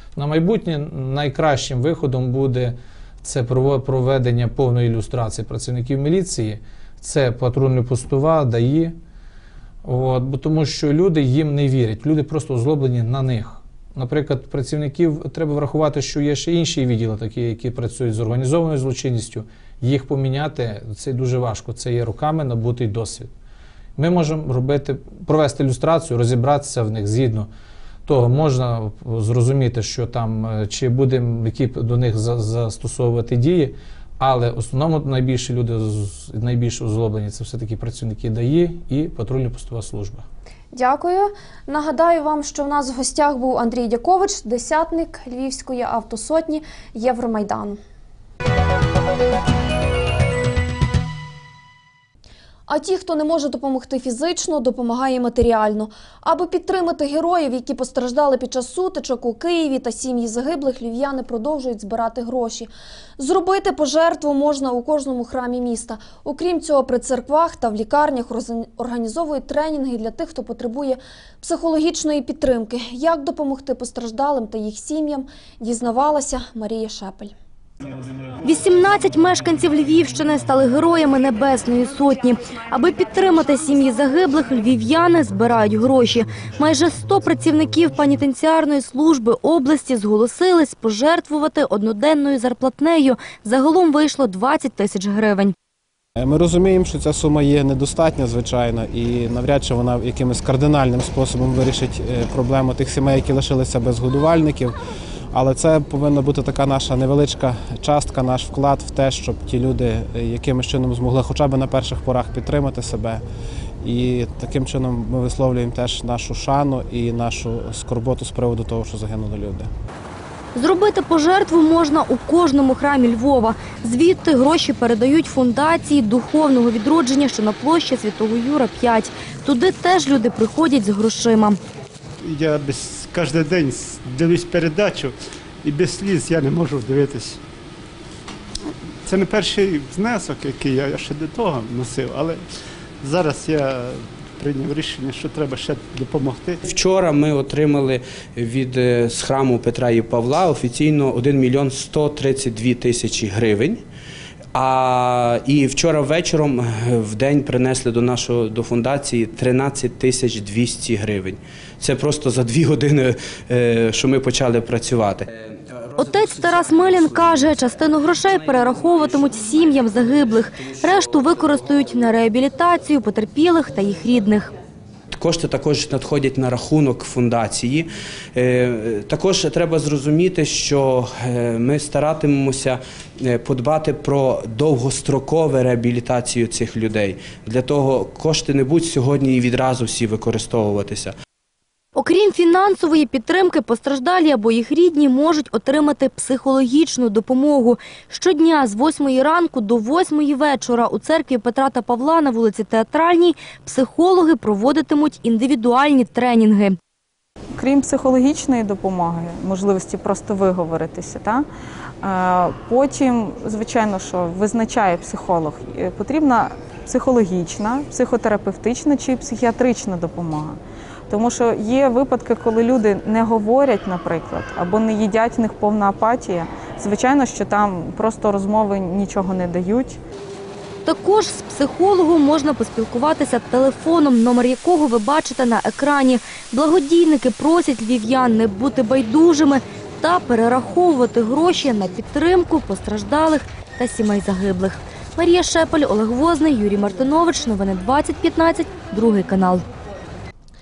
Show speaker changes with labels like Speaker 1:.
Speaker 1: На майбутнє найкращим виходом буде це проведення повної ілюстрації працівників міліції, це патрульно-постова, ДАІ. От, бо тому що люди їм не вірять, люди просто озлоблені на них. Наприклад, працівників треба врахувати, що є ще інші відділи, такі, які працюють з організованою злочинністю. Їх поміняти це дуже важко. Це є роками набутий досвід. Ми можемо робити, провести ілюстрацію, розібратися в них згідно того, можна зрозуміти, що там е, чи будемо які до них застосовувати дії. Але в основному найбільше люди найбільше озлоблені це все-таки працівники ДАІ і патрульно-постова служба.
Speaker 2: Дякую. Нагадаю вам, що в нас в гостях був Андрій Дякович, десятник Львівської автосотні Євромайдану. А ті, хто не може допомогти фізично, допомагає матеріально. Аби підтримати героїв, які постраждали під час сутичок у Києві та сім'ї загиблих, львів'яни продовжують збирати гроші. Зробити пожертву можна у кожному храмі міста. Окрім цього, при церквах та в лікарнях організовують тренінги для тих, хто потребує психологічної підтримки. Як допомогти постраждалим та їх сім'ям, дізнавалася Марія Шепель.
Speaker 3: 18 мешканців Львівщини стали героями Небесної Сотні. Аби підтримати сім'ї загиблих, львів'яни збирають гроші. Майже 100 працівників пенітенціарної служби області зголосились пожертвувати одноденною зарплатнею. Загалом вийшло 20 тисяч гривень.
Speaker 4: Ми розуміємо, що ця сума є недостатня, звичайно, і навряд чи вона якимось кардинальним способом вирішить е, проблему тих сімей, які лишилися без годувальників. Але це повинна бути така наша невеличка частка, наш вклад в те, щоб ті люди е, якимось чином змогли хоча б на перших порах підтримати себе. І таким чином ми висловлюємо теж нашу шану і нашу скорботу з приводу того, що загинули люди.
Speaker 3: Зробити пожертву можна у кожному храмі Львова. Звідти гроші передають фундації духовного відродження, що на площі Святого Юра 5. Туди теж люди приходять з грошима.
Speaker 5: Я без кожен день дивлюсь передачу і без сліз я не можу дивитись. Це не перший внесок, який я ще до того носив, але зараз я прийняв рішення, що треба ще допомогти.
Speaker 6: Вчора ми отримали від е, з храму Петра і Павла офіційно 1 мільйон 132 тисячі гривень. А і вчора вечором е, в день принесли до нашого до фундації 13 тисяч 200 гривень. Це просто за дві години, е, що ми почали працювати.
Speaker 3: Отець Тарас Милін каже, частину грошей перераховуватимуть сім'ям загиблих, решту використають на реабілітацію потерпілих та їх рідних.
Speaker 6: Кошти також надходять на рахунок фундації. Е, Також треба зрозуміти, що е, ми старатимемося е, подбати про довгострокову реабілітацію цих людей. Для того кошти не будуть сьогодні і відразу всі використовуватися.
Speaker 3: Окрім фінансової підтримки, постраждалі або їх рідні можуть отримати психологічну допомогу. Щодня з 8 ранку до 8 вечора у церкві Петра та Павла на вулиці Театральній психологи проводитимуть індивідуальні тренінги.
Speaker 7: Крім психологічної допомоги, можливості просто виговоритися, е, потім, звичайно, що визначає психолог, е, потрібна психологічна, психотерапевтична чи психіатрична допомога. Тому що є випадки, коли люди не говорять, наприклад, або не їдять, в них повна апатія. Звичайно, що там просто розмови нічого не дають.
Speaker 3: Також з психологом можна поспілкуватися телефоном, номер якого ви бачите на екрані. Благодійники просять львів'ян не бути байдужими та перераховувати гроші на підтримку постраждалих та сімей загиблих. Марія Шепель, Олег Возний, Юрій Мартинович. Новини 2015, другий канал.